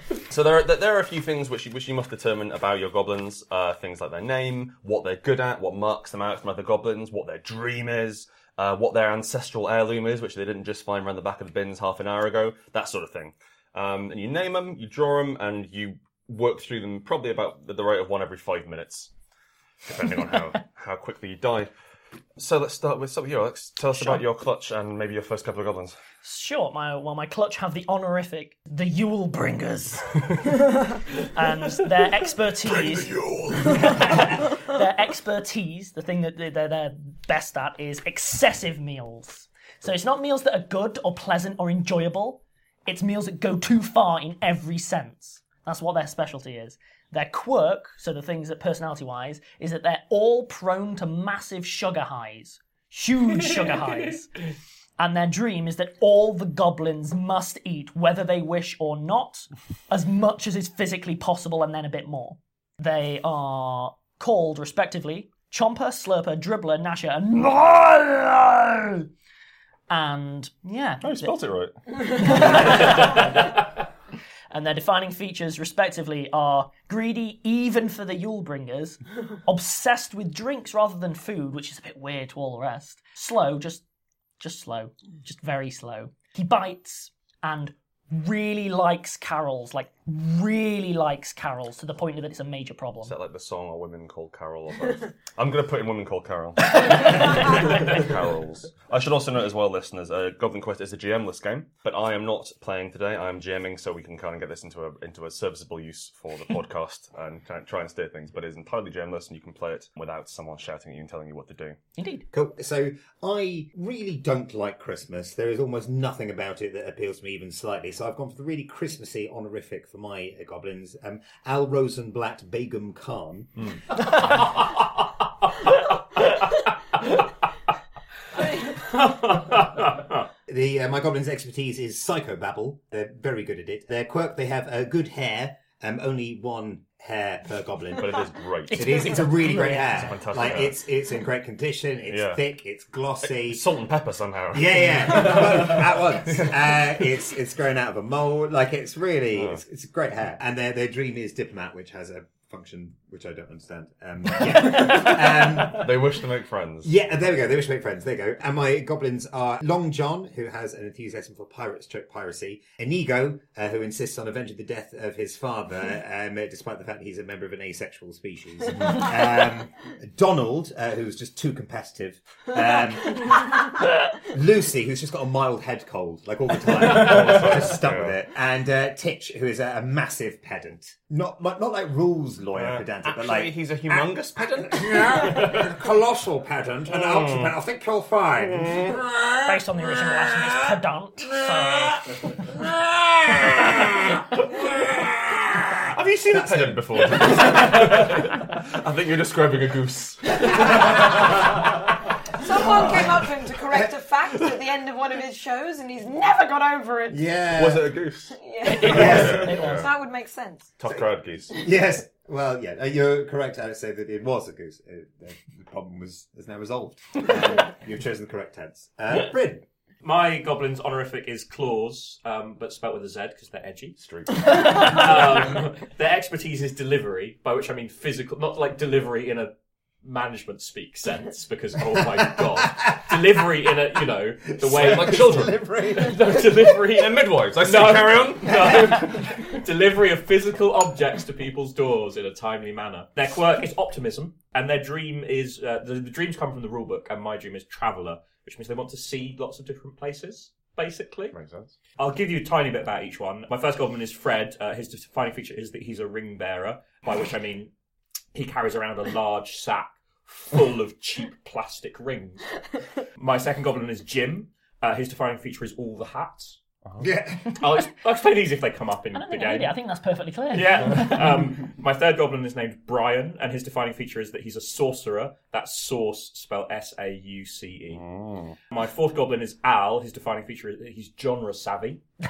So there are, there are a few things which you, which you must determine about your goblins. Uh, things like their name, what they're good at, what marks them out from other goblins, what their dream is, uh, what their ancestral heirloom is, which they didn't just find around the back of the bins half an hour ago, that sort of thing. Um, and you name them, you draw them, and you work through them probably about the the rate of one every five minutes, depending on how, how quickly you die. So let's start with some of you, Alex. Tell us about your clutch and maybe your first couple of goblins. Sure, my well, my clutch have the honorific, the Yule Bringers, and their expertise. their expertise, the thing that they- they're, they're best at, is excessive meals. So it's not meals that are good or pleasant or enjoyable. It's meals that go too far in every sense. That's what their specialty is. Their quirk, so the things that personality-wise, is that they're all prone to massive sugar highs, huge sugar highs. and their dream is that all the goblins must eat, whether they wish or not, as much as is physically possible, and then a bit more. They are called, respectively, Chomper, Slurper, Dribbler, Nasher, and Mauler! And yeah, Oh, you spelt it right. and their defining features, respectively, are greedy even for the Yulebringers, obsessed with drinks rather than food, which is a bit weird to all the rest. Slow, just, just slow, just very slow. He bites and really likes carols, like really likes carols to the point that it's a major problem. Is that like the song or Women Called Carol? Or both? I'm going to put in Women Called Carol. Carols. I should also note as well, listeners, uh, Goblin Quest is a GM-less game, but I am not playing today. I am GMing, so we can kind of get this into a into a serviceable use for the podcast and try, try and steer things. But it's entirely GM-less, and you can play it without someone shouting at you and telling you what to do. Indeed. Cool. So I really don't like Christmas. There is almost nothing about it that appeals to me even slightly. So I've gone for the really Christmassy honorific for my uh, goblins. Um, Al Rosenblatt Begum Khan. Hmm. The uh, my goblin's expertise is psychobabble. They're very good at it. Their quirk: they have uh, good hair. Um, only one hair per goblin. But it is great. It is. It's a really great hair. fantastic like hair. it's it's in great condition. It's Yeah. thick. It's glossy. Salt and pepper somehow. Yeah, yeah. Both at once. Uh, it's it's grown out of a mole. Like it's really it's, it's great hair. And their their dream is diplomat, which has a function which I don't understand. Um, yeah. um, They wish to make friends. yeah, there we go. They wish to make friends. There you go. And my goblins are Long John, who has an enthusiasm for pirates, stroke piracy. Inigo, uh, who insists on avenging the death of his father, um, despite the fact he's a member of an asexual species. um, Donald, uh, who's just too competitive. Um, Um, Lucy, who's just got a mild head cold, like all the time, just stuck with it, and uh, Titch, who is a, a massive pedant, not not not like rules lawyer pedantic, but like Uh, he's a humongous pedant. Hmm. yeah, colossal pedant, an ultra pedant. I think you'll find. Based on the original Latin, it's pedant. So Have you seen a pedant before? I think you're describing a goose. Someone came up to him to correct a fact at the end of one of his shows, and he's never got over it. Yeah. Was it a goose? Yes. That would make sense. Tough crowd geese. yes. Well, yeah, uh, you're correct. I would say that it was a goose. Uh, the the problem was is now resolved. Um, You've chosen the correct tense. Uh, Bryn. My goblin's honorific is claws, um, but spelt with a Z because they're edgy. Street. Um, their expertise is delivery, by which I mean physical, not like delivery in a management speak sense, because oh my god, delivery in a you know the way Like children. Delivery. no, delivery And midwives. I still carry on. No. Delivery of physical objects to people's doors in a timely manner. Their quirk is optimism, and their dream is uh, the, the dreams come from the rule book, and my dream is traveller, which means they want to see lots of different places. Basically, Makes sense. I'll give you a tiny bit about each one. My first goblin is Fred. Uh, his defining feature is that he's a ring bearer, by which I mean he carries around a large sack full of cheap plastic rings. My second goblin is Jim. Uh, his defining feature is all the hats. Yeah. I'll, ex- I'll explain these if they come up in I don't the think I game. need it. I think that's perfectly clear. yeah. Um, my third goblin is named Brian, and his defining feature is that he's a sorcerer. That's source spelled S A U C E. Oh. My fourth goblin is Al. His defining feature is that he's genre savvy.